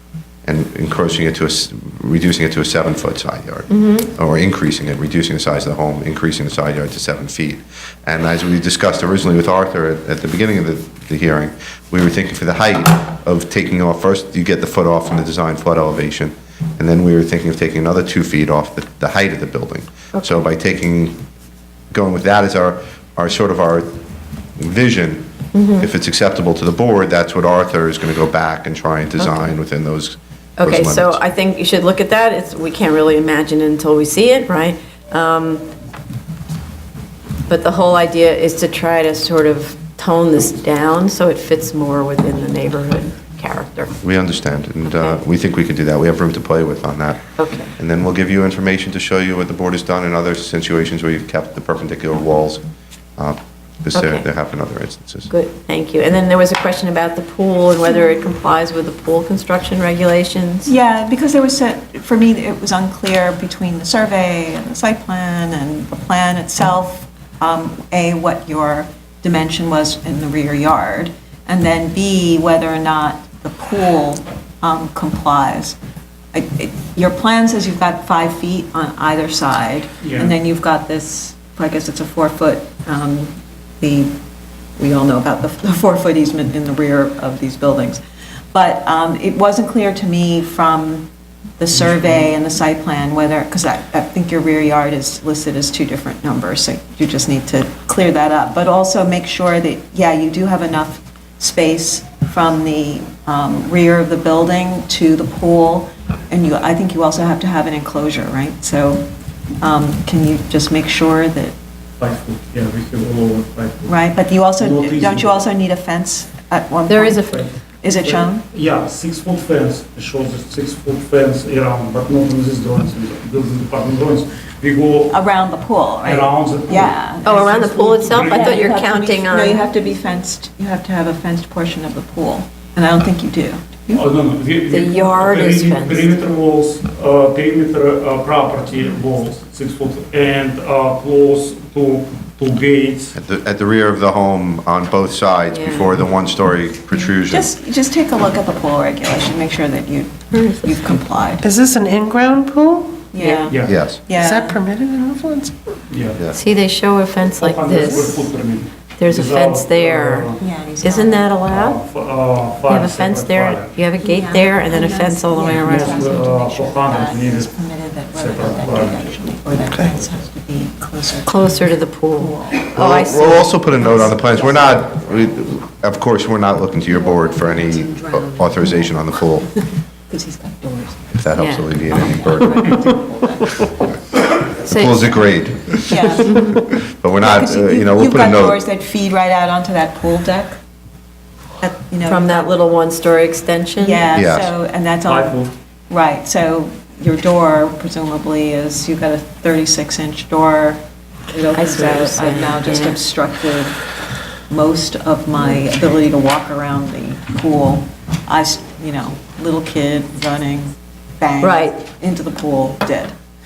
and encroaching it to a, s- reducing it to a seven-foot side yard. Or increasing it, reducing the size of the home, increasing the side yard to seven feet. And as we discussed originally with Arthur at, at the beginning of the, the hearing, we were thinking for the height of taking off, first you get the foot off from the design flood elevation, and then we were thinking of taking another two feet off the, the height of the building. So by taking going with that as our, our sort of our vision. Mm-hmm. If it's acceptable to the board, that's what Arthur is going to go back and try and design within those those Okay, so limits. I think you should look at that. It's, we can't really imagine it until we see it, right? Um, But the whole idea is to try to sort of tone this down so it fits more within the neighborhood character. We understand, and uh, Okay. we think we can do that. We have room to play with on that. Okay. And then we'll give you information to show you what the board has done in other situations where you've kept the perpendicular walls, uh, because there Okay. there have been other instances. Good, thank you. And then there was a question about the pool and whether it complies with the pool construction regulations. Yeah, because there was, a- for me, it was unclear between the survey and the site plan and the plan itself, um, A, what your dimension was in the rear yard, and then B, whether or not the pool um, complies. I- it- Your plan says you've got five feet on either side, Yeah. and then you've got this, I guess it's a four-foot, um, the, we all know about the the four-foot easement in the rear of these buildings. But um, it wasn't clear to me from the survey and the site plan whether, because I, I think your rear yard is listed as two different numbers, so you just need to clear that up. But also make sure that, yeah, you do have enough space from the um, rear of the building to the pool, and you, I think you also have to have an enclosure, right? So um, can you just make sure that, Five foot, yeah, we can all over five foot. right? But you also, Not don't you feasible. also need a fence at one point? There is a, Is it shown? Yeah, six foot fence, it shows a six foot fence around, but not in this drawings, in the building department drawings. We go Around the pool, right? around the pool. Yeah. oh, around the pool itself? I thought Yeah, you were you have to be- counting No, you on, have to be fenced, you have to have a fenced portion of the pool, and I don't think you do. Oh, no, no. we- we- The yard is peri- fenced. Perimeter walls, uh, perimeter uh, property walls, six foot, and uh, close to, to gates. At the, at the rear of the home on both sides Yeah. before the one-story protrusion. Just, just take a look at the pool regulation, make sure that you, you've complied. Is this an in-ground pool? Yeah, Yeah, Yes, yeah. Is that permitted in Hopkins? yeah. yes. see, they show a fence like 400 this. square foot per minute. There's a Without, fence there. uh, Yeah, and he's Isn't not- that allowed? f- uh, You have a fire, fence separate there, fire. you have a gate there, and then a fence all the way around. Yes, uh, for hundred, we need it. Closer to the pool. Oh, I We'll we'll see. also put a note on the plans, we're not, we- of course, we're not looking to your board for any authorization on the pool, Because he's got doors. if that helps Yeah. alleviate any burden. The pool's a grade, Yeah. but we're not, uh, you know, we'll You've put a got doors note. that feed right out onto that pool deck, that, you know. From that little one-story extension? Yeah, Yes. so, and that's Five all, foot. right, so your door presumably is, you've got a 36-inch door. It opens see what you're out, I've now saying, just yeah. obstructed most of my ability to walk around the pool. I, s- you know, little kid running, bang. Right. Into the pool, dead.